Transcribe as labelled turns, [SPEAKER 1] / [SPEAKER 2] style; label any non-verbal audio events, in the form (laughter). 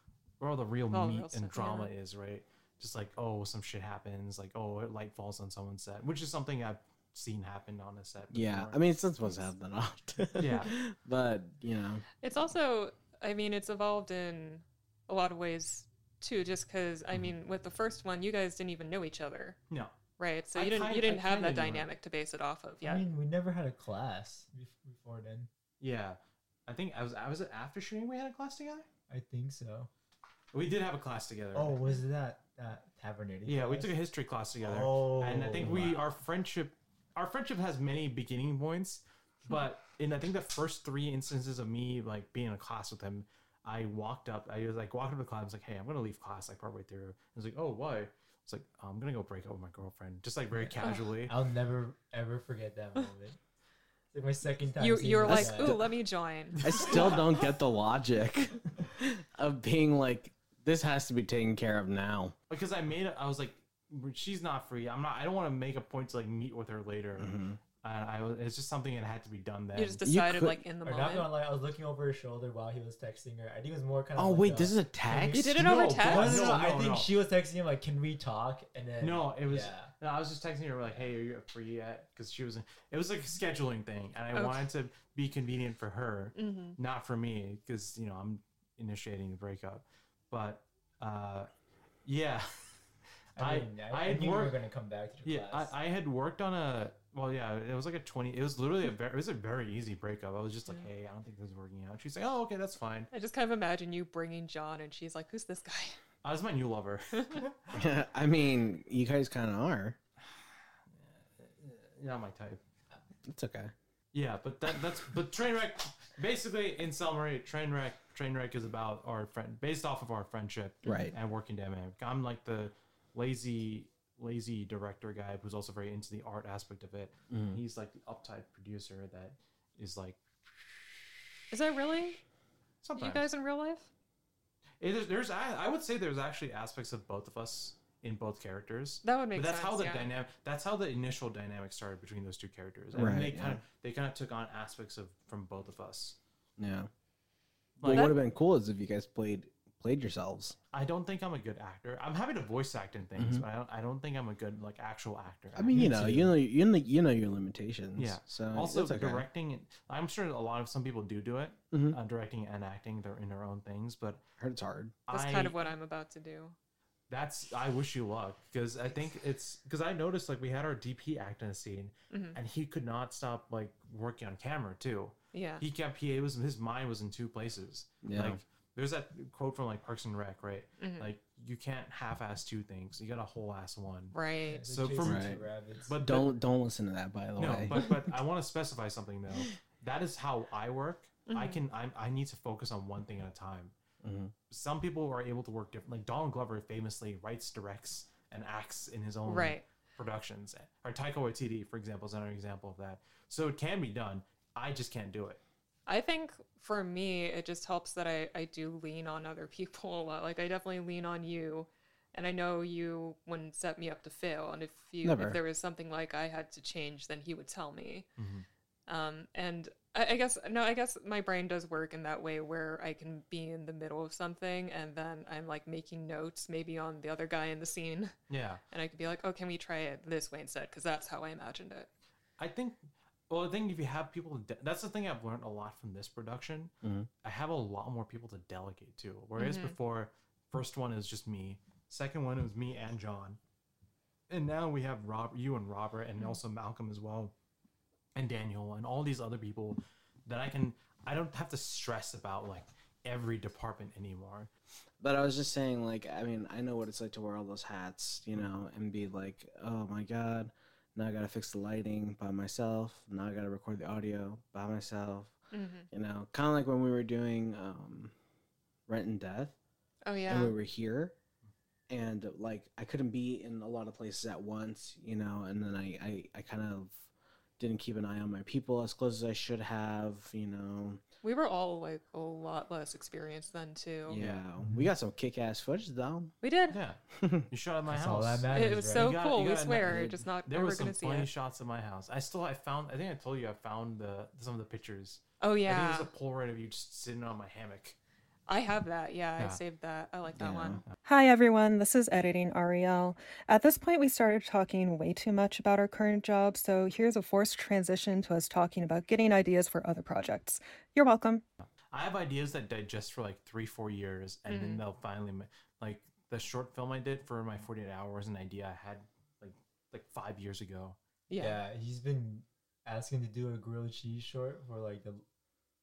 [SPEAKER 1] where all the real
[SPEAKER 2] All the
[SPEAKER 1] meat
[SPEAKER 2] real
[SPEAKER 1] and
[SPEAKER 2] stuff,
[SPEAKER 1] drama is, right? Just like oh some shit happens, like oh a light falls on someone's set, which is something I've seen happen on a set.
[SPEAKER 3] Yeah,
[SPEAKER 1] before.
[SPEAKER 3] I mean, it's not supposed to happen that (laughs) often.
[SPEAKER 1] Yeah.
[SPEAKER 3] but you know,
[SPEAKER 2] It's also, I mean, it's evolved in a lot of ways too. Just because,
[SPEAKER 1] Mm-hmm.
[SPEAKER 2] I mean, with the first one, you guys didn't even know each other,
[SPEAKER 1] no,
[SPEAKER 2] right? So
[SPEAKER 1] I
[SPEAKER 2] you didn't
[SPEAKER 1] kind-
[SPEAKER 2] you didn't
[SPEAKER 1] I
[SPEAKER 2] have that
[SPEAKER 1] kinda knew her.
[SPEAKER 2] dynamic to base it off of. Yeah.
[SPEAKER 4] I mean, we never had a class bef- before then.
[SPEAKER 1] yeah, I think I was I was it after shooting we had a class together.
[SPEAKER 4] I think so.
[SPEAKER 1] We did have a class together.
[SPEAKER 4] Oh, was it that that tavernating?
[SPEAKER 1] Yeah, we
[SPEAKER 4] class?
[SPEAKER 1] took a history class together,
[SPEAKER 4] Oh,
[SPEAKER 1] and I think we
[SPEAKER 4] wow.
[SPEAKER 1] our friendship our friendship has many beginning points, but in I think the first three instances of me like being in a class with him, I walked up, I was like walked up to the class, I was like, hey, I'm gonna leave class like partway through. I was like, oh, why? I was like, I'm gonna go break up with my girlfriend, just like very casually.
[SPEAKER 4] I'll never ever forget
[SPEAKER 2] (laughs)
[SPEAKER 4] that moment. It's like my second time.
[SPEAKER 2] you
[SPEAKER 4] seeing
[SPEAKER 2] you're
[SPEAKER 4] this
[SPEAKER 2] like,
[SPEAKER 4] guy.
[SPEAKER 2] ooh, let me join.
[SPEAKER 3] I still don't get the logic (laughs) of being like, this has to be taken care of now.
[SPEAKER 1] because I made it, I was like, she's not free. I'm not. I don't want to make a point to like meet with her later.
[SPEAKER 4] Mm-hmm.
[SPEAKER 3] Mm-hmm.
[SPEAKER 1] And I was, it's just something (laughs) that had to be done then.
[SPEAKER 2] You just decided
[SPEAKER 3] could-
[SPEAKER 2] like in the
[SPEAKER 4] Or not gonna
[SPEAKER 2] moment.
[SPEAKER 4] lie, I was looking over her shoulder while he was texting her. I think it was more kind of.
[SPEAKER 3] Oh
[SPEAKER 4] like
[SPEAKER 3] wait,
[SPEAKER 4] a-
[SPEAKER 3] this is a
[SPEAKER 2] You
[SPEAKER 3] text.
[SPEAKER 2] did it over text.
[SPEAKER 4] No, no, no,
[SPEAKER 1] (laughs) No,
[SPEAKER 4] I
[SPEAKER 1] no,
[SPEAKER 4] think
[SPEAKER 1] no.
[SPEAKER 4] she was texting him like, "Can we talk?" And then
[SPEAKER 1] No, it was.
[SPEAKER 4] Yeah.
[SPEAKER 1] No, I was just texting her like, "Hey, are you free yet?" Because she was. It was like a scheduling thing, and I
[SPEAKER 2] Okay.
[SPEAKER 1] wanted to be convenient for her,
[SPEAKER 2] Mm-hmm.
[SPEAKER 1] not for me, because you know I'm initiating the breakup. But uh, yeah,
[SPEAKER 4] I
[SPEAKER 1] I-
[SPEAKER 4] mean, I,
[SPEAKER 1] I
[SPEAKER 4] I,
[SPEAKER 1] had
[SPEAKER 4] knew we were
[SPEAKER 1] worked-
[SPEAKER 4] gonna come back to the
[SPEAKER 1] yeah,
[SPEAKER 4] class.
[SPEAKER 1] I, I had worked on a. Well, yeah, it was like a twenty. It was literally a very. It was a very easy breakup. I was just like, "Hey, I don't think this is working out." She's like, "Oh, okay, that's fine."
[SPEAKER 2] I just kind of imagine you bringing John, and she's like, "Who's this guy?"
[SPEAKER 1] I was my new lover. (laughs)
[SPEAKER 3] (laughs) I mean, you guys kind of are.
[SPEAKER 1] Not my type.
[SPEAKER 3] It's okay.
[SPEAKER 1] Yeah, but that that's but Trainwreck basically in summary, Trainwreck Trainwreck is about our friend based off of our friendship
[SPEAKER 3] Right.
[SPEAKER 1] and working dynamic. I'm like the lazy lazy director guy who's also very into the art aspect of it. He's like the uptight producer that is like
[SPEAKER 2] Is that really
[SPEAKER 1] sometimes
[SPEAKER 2] you guys in real life?
[SPEAKER 1] It- there's, there's I, I would say there's actually aspects of both of us in both characters.
[SPEAKER 2] That would make
[SPEAKER 1] but that's how
[SPEAKER 2] sense,
[SPEAKER 1] the
[SPEAKER 2] yeah.
[SPEAKER 1] dynamic that's how the initial dynamic started between those two characters. And
[SPEAKER 3] Right,
[SPEAKER 1] they
[SPEAKER 3] yeah.
[SPEAKER 1] kind of they kind of took on aspects of from both of us.
[SPEAKER 3] Yeah. what
[SPEAKER 1] Like-
[SPEAKER 3] would have been cool is if you guys played played yourselves.
[SPEAKER 1] I don't think I'm a good actor. I'm happy to voice act in things, but I don't, I don't think I'm a good like actual actor.
[SPEAKER 3] Mm-hmm. I mean, you know, you know, you know, you know your limitations.
[SPEAKER 1] Yeah.
[SPEAKER 3] So
[SPEAKER 1] also
[SPEAKER 3] it's okay.
[SPEAKER 1] directing. I'm sure a lot of some people do do it,
[SPEAKER 3] Mhm.
[SPEAKER 1] uh, directing and acting. They're in their own things, but
[SPEAKER 3] I heard it's hard.
[SPEAKER 2] That's
[SPEAKER 1] I,
[SPEAKER 2] kind of what I'm about to do.
[SPEAKER 1] that's I wish you luck because I think it's because I noticed like we had our DP act in a scene
[SPEAKER 2] Mhm.
[SPEAKER 1] and he could not stop like working on camera too.
[SPEAKER 2] Yeah.
[SPEAKER 1] He kept he was his mind was in two places.
[SPEAKER 3] Yeah.
[SPEAKER 1] Like there's that quote from like Parks and Rec, right?
[SPEAKER 2] Mm-hmm.
[SPEAKER 1] Like you can't half-ass two things. You got a whole ass one.
[SPEAKER 2] Right.
[SPEAKER 4] It's
[SPEAKER 1] So
[SPEAKER 4] like
[SPEAKER 1] for
[SPEAKER 4] chasing
[SPEAKER 3] Right.
[SPEAKER 4] two rabbits.
[SPEAKER 1] But the-
[SPEAKER 3] Don't don't listen to that. By the
[SPEAKER 1] no,
[SPEAKER 3] way. (laughs)
[SPEAKER 1] but but I want to specify something though. That is how I work. I can I, I need to focus on one thing at a time.
[SPEAKER 3] Mhm.
[SPEAKER 1] Some people are able to work different. Like Don Glover famously writes, directs, and acts in his own
[SPEAKER 2] Right.
[SPEAKER 1] productions. Or Taika Waititi, for example, is another example of that. So it can be done. I just can't do it.
[SPEAKER 2] I think for me, it just helps that I, I do lean on other (laughs) people a lot. Like I definitely lean on you, and I know you wouldn't set me up to fail. And if you
[SPEAKER 3] Never.
[SPEAKER 2] if there was something like I had to change, then he would tell me.
[SPEAKER 3] Mm-hmm.
[SPEAKER 2] Um, and I, I guess no, I guess my brain does work in that way where I can be in the middle of something and then I'm like making notes maybe on the other guy in the scene,
[SPEAKER 1] Yeah.
[SPEAKER 2] and I could be like, oh, can we try it this way instead? Because that's how I imagined it.
[SPEAKER 1] I think. Well, I think if you have people, to de- that's the thing I've learned a lot from this production.
[SPEAKER 4] Mm-hmm.
[SPEAKER 3] Mhm.
[SPEAKER 1] I have a lot more people to delegate to. Whereas
[SPEAKER 2] Mm-hmm.
[SPEAKER 1] before, first one is just me. Second one it was me and John, and now we have Rob, you and Robert,
[SPEAKER 2] Mm-hmm.
[SPEAKER 1] and also Malcolm as well, and Daniel, and all these other people that I can. I don't have to stress about like every department
[SPEAKER 2] (laughs)
[SPEAKER 1] anymore.
[SPEAKER 3] But I was just saying, like, I mean, I know what it's like to wear all those hats, you know, and be like, oh my God, now I got to fix the lighting by myself. Now I got to record the audio by myself,
[SPEAKER 2] Mhm.
[SPEAKER 3] you know, kind of like when we were doing um, Rent and Death
[SPEAKER 2] Oh yeah.
[SPEAKER 3] and we were here. And like, I couldn't be in a lot of places at once, you know, and then I, I, I kind of didn't keep an eye on my people as close as I should have, you know.
[SPEAKER 2] We were all like a lot less experienced then too.
[SPEAKER 3] Yeah.
[SPEAKER 1] Mm-hmm.
[SPEAKER 3] We got some kick ass footage though. (laughs)
[SPEAKER 2] We did.
[SPEAKER 1] Yeah, you shot at my
[SPEAKER 4] That's
[SPEAKER 1] house.
[SPEAKER 4] all that matters.
[SPEAKER 2] It was
[SPEAKER 4] right?
[SPEAKER 2] so
[SPEAKER 1] You got-
[SPEAKER 2] cool.
[SPEAKER 1] you
[SPEAKER 2] We
[SPEAKER 1] got a
[SPEAKER 2] swear,
[SPEAKER 1] nugget.
[SPEAKER 2] just not
[SPEAKER 1] There
[SPEAKER 2] ever
[SPEAKER 1] was some
[SPEAKER 2] gonna see
[SPEAKER 1] funny
[SPEAKER 2] it.
[SPEAKER 1] shots at my house. I still I found I think I told you I found the some of the pictures.
[SPEAKER 2] oh
[SPEAKER 1] I
[SPEAKER 2] yeah,
[SPEAKER 1] think there's a Polaroid of you just sitting on my hammock.
[SPEAKER 2] I have that. Yeah,
[SPEAKER 1] Yeah.
[SPEAKER 2] I saved that. I like that
[SPEAKER 3] Yeah.
[SPEAKER 2] one.
[SPEAKER 5] Hi everyone, this is editing Ariel. At this point, we started talking way too much about our current job, so here's a forced transition to us talking about getting ideas for other projects. You're welcome.
[SPEAKER 1] I have ideas that digest for like three, four years, and
[SPEAKER 2] Mm-hmm.
[SPEAKER 1] then they'll finally ma- like the short film I did for my 48 hours. An idea I had like like five years ago.
[SPEAKER 2] Yeah.
[SPEAKER 4] Yeah, he's been asking to do a grilled cheese short for like the